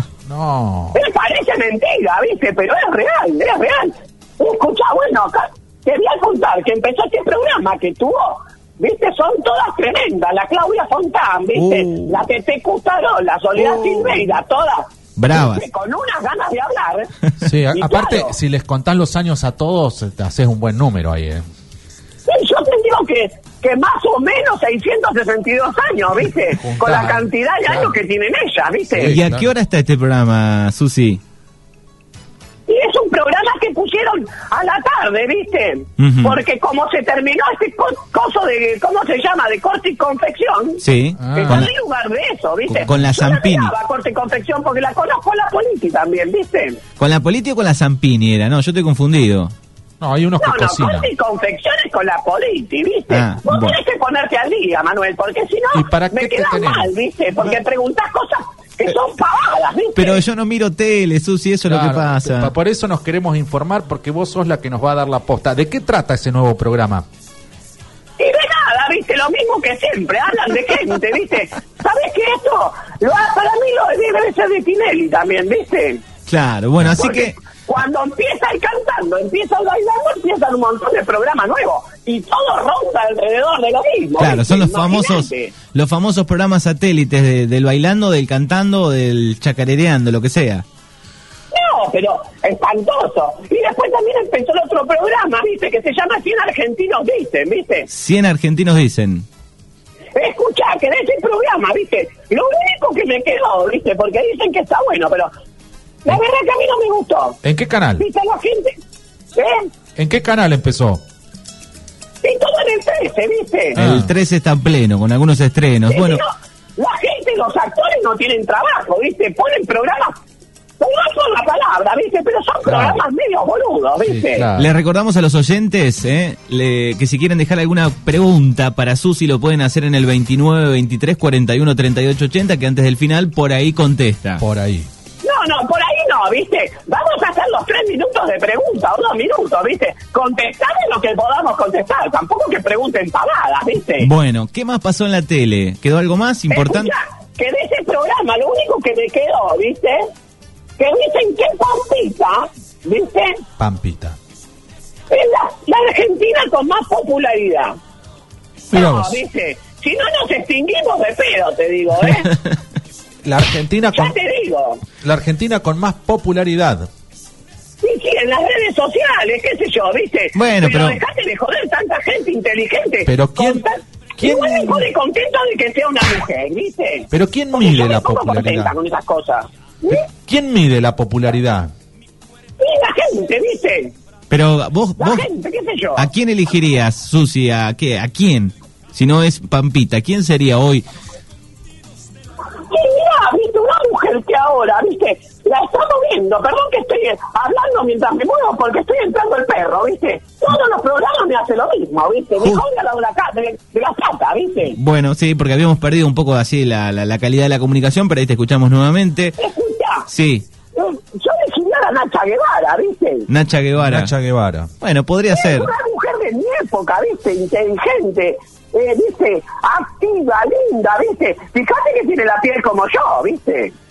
No. Él parece mentira, ¿viste? Pero es real, es real. Escucha, bueno, acá te voy a contar que empezó este programa que tuvo, ¿viste? Son todas tremendas. La Claudia Fontán, ¿viste? Uh. La Tete Cutaró, la Soledad Uh. Silveira, todas. Bravas. ¿viste? Con unas ganas de hablar. Sí, a- Y aparte, claro, si les contás los años a todos, eh, te haces un buen número ahí, eh. sí, yo te digo que, que más o menos 662 años, ¿viste? Con la Juntá. cantidad de Claro. años que tienen ellas, ¿viste? Sí. ¿Y a claro. qué hora está este programa, Susi? Y es un programa que pusieron a la tarde, ¿viste? Ujú. Porque como se terminó este co- coso de, ¿cómo se llama? De corte y confección. Sí. Ah. que Con no la- hay lugar de eso, ¿viste? con- con la Yo no Zampini. miraba corte y confección porque la conozco a la Politi también, ¿viste? ¿Con la Politi o con la Zampini era? No, yo estoy confundido. No, hay unos No, que no, cocinan. corte y confección es con la Politi, ¿viste? Ah, Vos bueno. tenés que ponerte al día, Manuel, porque si ¿Y no para qué me te queda tenemos? mal, ¿viste? Porque preguntás cosas que son pavadas, ¿viste? Pero yo no miro tele, Susi, eso es lo que Claro, pasa. pa- Por eso nos queremos informar, porque vos sos la que nos va a dar la posta. ¿De qué trata ese nuevo programa? Y de nada, viste, lo mismo que siempre, hablan de gente, viste. ¿Sabes qué esto? Lo, ha- para mí lo debe ser de Tinelli también, viste. Claro, bueno, así Porque que... Cuando empieza el cantando, empieza el bailando, empiezan un montón de programas nuevos. y todo ronda alrededor de lo mismo. Claro, ¿viste? son los Imaginate. famosos, los famosos programas satélites de- del bailando, del cantando, del chacarereando, lo que sea. No, pero espantoso. Y después también empezó el otro programa, ¿viste? Que se llama 100 Argentinos Dicen, ¿viste? 100 argentinos dicen. Escuchá, que de ese programa, ¿viste? Lo único que me quedó, ¿viste? Porque dicen que está bueno, pero la verdad que a mí no me gustó. ¿En qué canal? ¿Viste? La gente... ¿Eh? ¿En qué canal empezó? Y todo en el 13, ¿viste? Ah. El 13 está pleno, con algunos estrenos. Eh, Bueno, no, la gente, los actores no tienen trabajo, ¿viste? Ponen programas... No son la palabra, ¿viste? Pero son programas medio boludos, ¿viste? Sí, claro. Les recordamos a los oyentes eh, le- que si quieren dejar alguna pregunta para Susi lo pueden hacer en el 29 23 41 38 80 que antes del final por ahí contesta. Por ahí. No, no, por ahí no, ¿viste? Vamos a hacer los tres minutos de pregunta, o dos minutos, ¿viste? Contestar en lo que podamos contestar, tampoco que pregunten pavadas, ¿viste? Bueno, ¿qué más pasó en la tele? ¿Quedó algo más importante? Escuchá, que de ese programa lo único que me quedó, ¿viste? Que dicen que Pampita, ¿viste? Pampita. Es la, la Argentina con más popularidad. Mirá no, vos. ¿viste? Si no nos extinguimos de pedo, te digo, ¿eh? La Argentina ya con, te digo. la Argentina con más popularidad. Sí, sí, en las redes sociales, qué sé yo, ¿viste? Bueno, pero- dejate de joder tanta gente inteligente. Pero ¿quién- Con tan- quién- Igual me jode contento de que sea una mujer, ¿viste? Pero ¿quién Porque mide yo me la pongo popularidad? contenta con esas cosas. ¿Mm? ¿Quién mide la popularidad? Y la gente, ¿viste? Pero vos, La vos gente, qué sé yo. ¿a quién elegirías, Susi? ¿A qué? ¿A quién? Si no es Pampita, ¿quién sería hoy? Sí, mirá, ¿viste? Una mujer que ahora, ¿viste? La está moviendo. Perdón que estoy eh, hablando mientras me muevo porque estoy entrando el perro, ¿viste? Todos los programas me hacen lo mismo, ¿viste? Me Ju- jode la de la, ca- de, de la pata, ¿viste? Bueno, sí, porque habíamos perdido un poco así la, la- la calidad de la comunicación, pero ahí te escuchamos nuevamente. Escuchá. eh, Sí, Yo elegiría a la Nacha Guevara, ¿viste? Nacha Guevara. Nacha Guevara. Bueno, podría ser. Una mujer de mi época, ¿viste? Inteligente, eh, ¿viste? Activa, linda, ¿viste? Fíjate que tiene la piel como yo, ¿viste?